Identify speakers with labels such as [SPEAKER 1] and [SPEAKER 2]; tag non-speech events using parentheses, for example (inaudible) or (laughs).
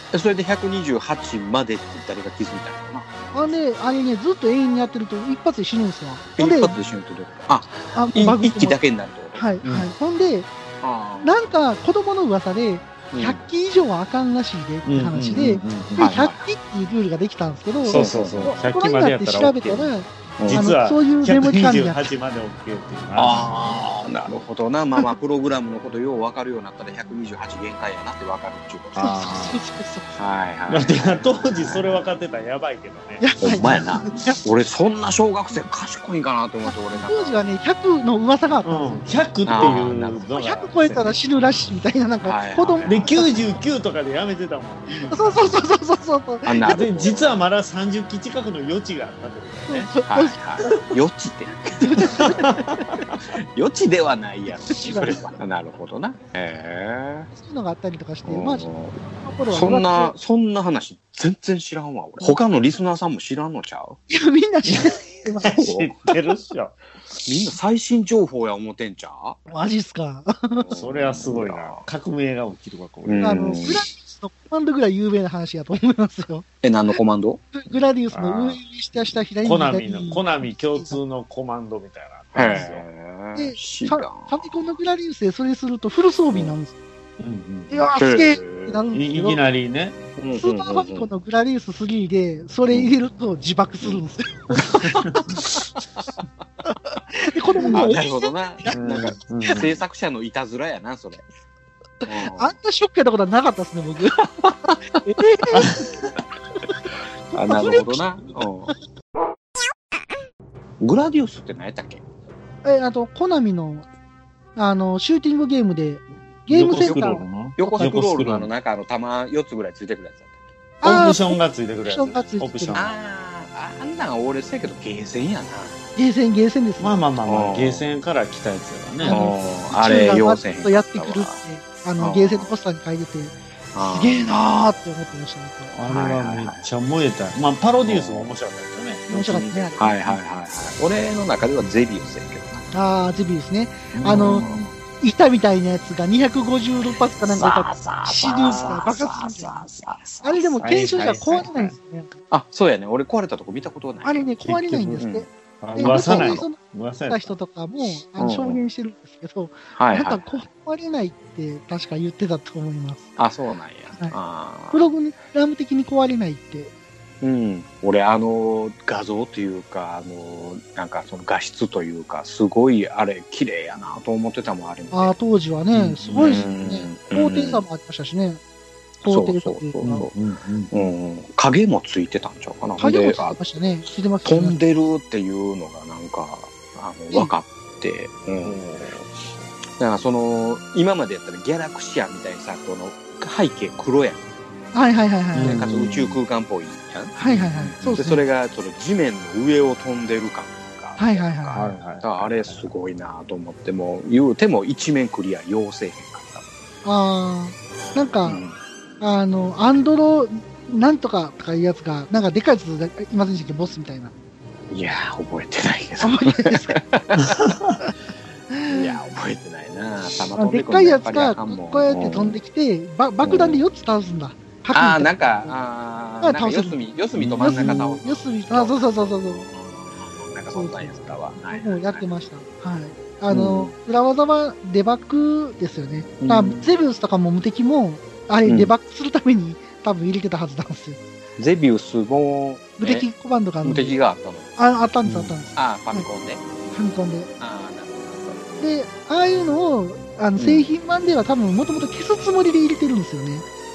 [SPEAKER 1] えそれで128までって誰が気づいたのかな
[SPEAKER 2] あれ、あれね、ずっと永遠にやってると一発で死ぬんですよ。
[SPEAKER 1] え
[SPEAKER 2] ほんで
[SPEAKER 1] 一、発で死ぬってどういうことあ
[SPEAKER 2] あ
[SPEAKER 1] い
[SPEAKER 2] バグっ
[SPEAKER 1] 一
[SPEAKER 2] て
[SPEAKER 1] 機
[SPEAKER 2] ま
[SPEAKER 1] だ
[SPEAKER 2] す。
[SPEAKER 1] けになるってこと
[SPEAKER 2] はい、
[SPEAKER 3] うん
[SPEAKER 2] はい。ほんで、
[SPEAKER 1] あー
[SPEAKER 2] なんか子供の噂で、
[SPEAKER 1] うん
[SPEAKER 2] 100機以上はあかんらしいでって話で、で、
[SPEAKER 1] んはいはい
[SPEAKER 2] 100機っていうルールができたんですけど、
[SPEAKER 3] そうそうそう100
[SPEAKER 2] 大人
[SPEAKER 3] 機
[SPEAKER 2] に
[SPEAKER 3] まで
[SPEAKER 2] な
[SPEAKER 3] や
[SPEAKER 2] っ
[SPEAKER 3] ってた
[SPEAKER 2] 調
[SPEAKER 3] ら
[SPEAKER 2] べた
[SPEAKER 3] OK
[SPEAKER 2] ら、あ
[SPEAKER 3] 実
[SPEAKER 2] の、
[SPEAKER 3] は
[SPEAKER 2] そういうメモリ管理が、
[SPEAKER 3] 128まで OK っていうのは
[SPEAKER 1] ああなるほどなまあまあプログラムのことよう分かるようになったら128限界やなって分かるっちゅうこと
[SPEAKER 3] あ
[SPEAKER 2] そうそうそうそう。
[SPEAKER 1] はい
[SPEAKER 3] だって当時それ
[SPEAKER 1] は
[SPEAKER 3] 分かってたらやばいけどね。
[SPEAKER 2] やばい
[SPEAKER 1] ほんまやな俺そんな小学生賢いんかなと思って俺なんか
[SPEAKER 2] 当時はね、100の噂があっ
[SPEAKER 3] う
[SPEAKER 2] たんです
[SPEAKER 3] ん
[SPEAKER 2] よ。
[SPEAKER 3] 100っていうのが。
[SPEAKER 2] 100超えたら死ぬらしいみたいな、なん
[SPEAKER 1] はいは
[SPEAKER 2] か
[SPEAKER 1] い、
[SPEAKER 2] 子供、
[SPEAKER 3] で、99とかでやめてたもん。
[SPEAKER 2] そうそうそうそうそうそう。
[SPEAKER 1] あなるほ
[SPEAKER 3] で
[SPEAKER 1] ど
[SPEAKER 3] 実はまだ30機近くの余地があったってことだよね。
[SPEAKER 2] そう
[SPEAKER 1] はいはい余地って (laughs) 余地ではないやろそれ
[SPEAKER 2] (laughs)
[SPEAKER 1] はなるほどなへ
[SPEAKER 2] そういうのがあったりとかして、
[SPEAKER 1] え
[SPEAKER 2] まあ、ちょっとこの頃は
[SPEAKER 1] そんな、そんな話全然知らんわ、俺。他のリスナーさんも知らんのちゃう
[SPEAKER 2] いや、みんな知
[SPEAKER 3] (laughs)
[SPEAKER 2] ってます。
[SPEAKER 3] 知ってるっしょ。
[SPEAKER 1] みんな最新情報や思ってんちゃ
[SPEAKER 2] マジっすか。
[SPEAKER 3] (laughs)
[SPEAKER 1] う
[SPEAKER 3] それはすごいな。革命が起きるわ、これ。
[SPEAKER 1] うん
[SPEAKER 2] あの、グラディウスのコマンドぐらい有名な話やと思いますよ。
[SPEAKER 1] え、何のコマンド
[SPEAKER 2] グラディウスの上下下左
[SPEAKER 3] コ
[SPEAKER 2] 右
[SPEAKER 3] ナ
[SPEAKER 2] 左
[SPEAKER 3] ミの、コナミ共通のコマンドみたいなのあったんですよ。
[SPEAKER 2] で
[SPEAKER 1] へえ。知
[SPEAKER 2] フ
[SPEAKER 1] ら
[SPEAKER 2] ァ
[SPEAKER 1] ん。
[SPEAKER 2] ファミコンのグラディウスでそれするとフル装備になるんですよ。
[SPEAKER 3] うん
[SPEAKER 2] いやー、すげえってなるんです
[SPEAKER 3] い
[SPEAKER 2] け
[SPEAKER 3] い
[SPEAKER 2] ど
[SPEAKER 3] き、なりね。
[SPEAKER 2] スーパーファミコンのグラディウス3で、それ入れると自爆するんですよ。で、子供
[SPEAKER 1] あ、
[SPEAKER 2] が、 (laughs)
[SPEAKER 1] なるほどな。
[SPEAKER 3] う
[SPEAKER 1] なん
[SPEAKER 3] ん
[SPEAKER 1] か、制作者のいたずらやな、それ。
[SPEAKER 2] あんなショックやったことはなかったですね、僕。えー
[SPEAKER 1] あなるほどな。うんグラディウスって何やったっけ
[SPEAKER 2] え、あと、コナミの、あの、シューティングゲームで、ゲームセンター、
[SPEAKER 3] の
[SPEAKER 1] 横スクロールのあの
[SPEAKER 3] の
[SPEAKER 1] なんかあの玉4つぐらいついてくるやつだったっけ
[SPEAKER 3] オ
[SPEAKER 2] あ
[SPEAKER 3] プションがついてくるやつ
[SPEAKER 2] オプションがついてくる
[SPEAKER 3] オプション
[SPEAKER 1] あーあんなん俺せやけどゲーセンやな。
[SPEAKER 2] ゲーセン、ゲーセンですね。
[SPEAKER 3] まあまあまあま
[SPEAKER 1] あ
[SPEAKER 3] あ
[SPEAKER 1] ー
[SPEAKER 3] ゲーセンから来たやつだ
[SPEAKER 2] あ
[SPEAKER 3] ね
[SPEAKER 2] の
[SPEAKER 1] うんあれ、要せへんか
[SPEAKER 2] と
[SPEAKER 1] ったわ
[SPEAKER 2] やってくるって、あ
[SPEAKER 1] あ
[SPEAKER 2] の、
[SPEAKER 1] ー
[SPEAKER 2] ゲーセンのポスターに書いてて、す
[SPEAKER 1] あー
[SPEAKER 2] げえなーって思ってました、僕は。
[SPEAKER 3] あれはめっちゃ燃えたまあパロディウスも面白かったよね
[SPEAKER 2] 面白かったね、あれ。
[SPEAKER 1] はいはいはいはい。俺の中ではゼビウスやけど
[SPEAKER 2] あー、ゼビウスね。
[SPEAKER 1] な。
[SPEAKER 2] あの
[SPEAKER 1] うん
[SPEAKER 2] 板みたいなやつが256発かなんか歌っ
[SPEAKER 1] さあ
[SPEAKER 2] シリウスが爆発するんだよてあれでも検証したら壊れないんですよね。
[SPEAKER 1] あ、そうやね。俺壊れたとこ見たことない。
[SPEAKER 2] あれね、壊れないんですって。
[SPEAKER 3] あ
[SPEAKER 2] で、
[SPEAKER 3] 噂ない
[SPEAKER 2] に
[SPEAKER 3] の
[SPEAKER 2] その
[SPEAKER 3] 噂や
[SPEAKER 2] 見た
[SPEAKER 3] っ
[SPEAKER 2] 人とかもあの
[SPEAKER 1] うん
[SPEAKER 2] 証言してるんですけど、
[SPEAKER 1] はい
[SPEAKER 2] な
[SPEAKER 1] は
[SPEAKER 2] ん
[SPEAKER 1] い。
[SPEAKER 2] か壊れないって確か言ってたと思います。
[SPEAKER 1] あ、そうなんや。
[SPEAKER 2] はい
[SPEAKER 1] あ
[SPEAKER 2] プログラム的に壊れないって。
[SPEAKER 1] ーうん。俺、あの、画像というか、あの、なんかその画質というか、すごい、あれ、綺麗やなと思ってたもん、あれも。
[SPEAKER 2] ああ、当時はね、すごいですよね。
[SPEAKER 1] う
[SPEAKER 2] 高
[SPEAKER 1] ん
[SPEAKER 2] 低差もありましたしね。
[SPEAKER 1] そ
[SPEAKER 2] 高
[SPEAKER 1] う
[SPEAKER 2] 低差
[SPEAKER 1] そうそう
[SPEAKER 2] というか。
[SPEAKER 3] たうんうん
[SPEAKER 1] うんうん。影もついてたんちゃうかな。
[SPEAKER 2] 影もつ
[SPEAKER 1] ほん
[SPEAKER 2] い
[SPEAKER 1] であ
[SPEAKER 2] てましたね。ついてますよ
[SPEAKER 1] 飛ん
[SPEAKER 2] ね。
[SPEAKER 1] でるっていうのがなんか、あの、分かって、うん。だからその、今までやったらギャラクシアみたいにさ、この、背景黒やん。
[SPEAKER 2] はいはいはいはい。
[SPEAKER 3] う
[SPEAKER 1] ね、
[SPEAKER 3] ん
[SPEAKER 1] かつ宇宙空間っぽいやん。
[SPEAKER 2] はいはいはい。そう
[SPEAKER 1] で、
[SPEAKER 2] です
[SPEAKER 1] そ
[SPEAKER 2] ね。
[SPEAKER 1] れが、その地面の上を飛んでる感が。
[SPEAKER 2] はいはいはい。
[SPEAKER 3] はいはい
[SPEAKER 1] だからあれすごいなと思って、もう言うても一面クリア要せへんかっ
[SPEAKER 2] ああ、なん
[SPEAKER 1] た。
[SPEAKER 2] か、
[SPEAKER 1] うん
[SPEAKER 2] あの、アンドロ、なんとかとかいうやつが、なんかでかいやつがいませんでしたっけ、ボスみたいな。
[SPEAKER 1] いやー、覚えてないけ
[SPEAKER 2] あんま
[SPEAKER 1] ど。
[SPEAKER 2] りですか
[SPEAKER 1] (laughs) いやー、覚えてないな
[SPEAKER 2] あの
[SPEAKER 1] 頭飛ん
[SPEAKER 2] で
[SPEAKER 1] で
[SPEAKER 2] っ
[SPEAKER 1] く
[SPEAKER 2] か
[SPEAKER 1] る
[SPEAKER 2] い
[SPEAKER 1] の
[SPEAKER 2] や
[SPEAKER 1] やっ
[SPEAKER 2] つ
[SPEAKER 1] ぱり
[SPEAKER 2] が、
[SPEAKER 1] あかんも
[SPEAKER 2] こうやって飛んできて、ば爆弾で4つ倒すんだ。
[SPEAKER 1] ああ、なんか、ああ、
[SPEAKER 2] あ
[SPEAKER 1] なんか
[SPEAKER 2] 倒せ
[SPEAKER 1] 四
[SPEAKER 2] る
[SPEAKER 1] 隅、四隅と真
[SPEAKER 2] 四
[SPEAKER 1] ん中倒
[SPEAKER 2] 隅、
[SPEAKER 1] す。
[SPEAKER 2] 四隅、あ、そうそうそうそうそう。
[SPEAKER 1] うんなんかそんなんやったわ。はい
[SPEAKER 2] もうやってました。はい。あの、裏技はデバッグですよね。
[SPEAKER 1] うん
[SPEAKER 2] まあ、ゼビウスとかも無敵も、あれデバッグするために多分入れてたはずなんですよ。
[SPEAKER 1] ゼビウスも、
[SPEAKER 2] 無敵コマンドがあ
[SPEAKER 1] え
[SPEAKER 2] る
[SPEAKER 1] 無
[SPEAKER 2] んで
[SPEAKER 1] 敵があったの。
[SPEAKER 2] あ、あったんです、あったんです。
[SPEAKER 1] ああ、ファミコンで。
[SPEAKER 2] ファミコンで。
[SPEAKER 1] ああ、なるほ
[SPEAKER 2] で、ああいうのを、あの製品版では多分もともと消すつもりで入れてるんですよね。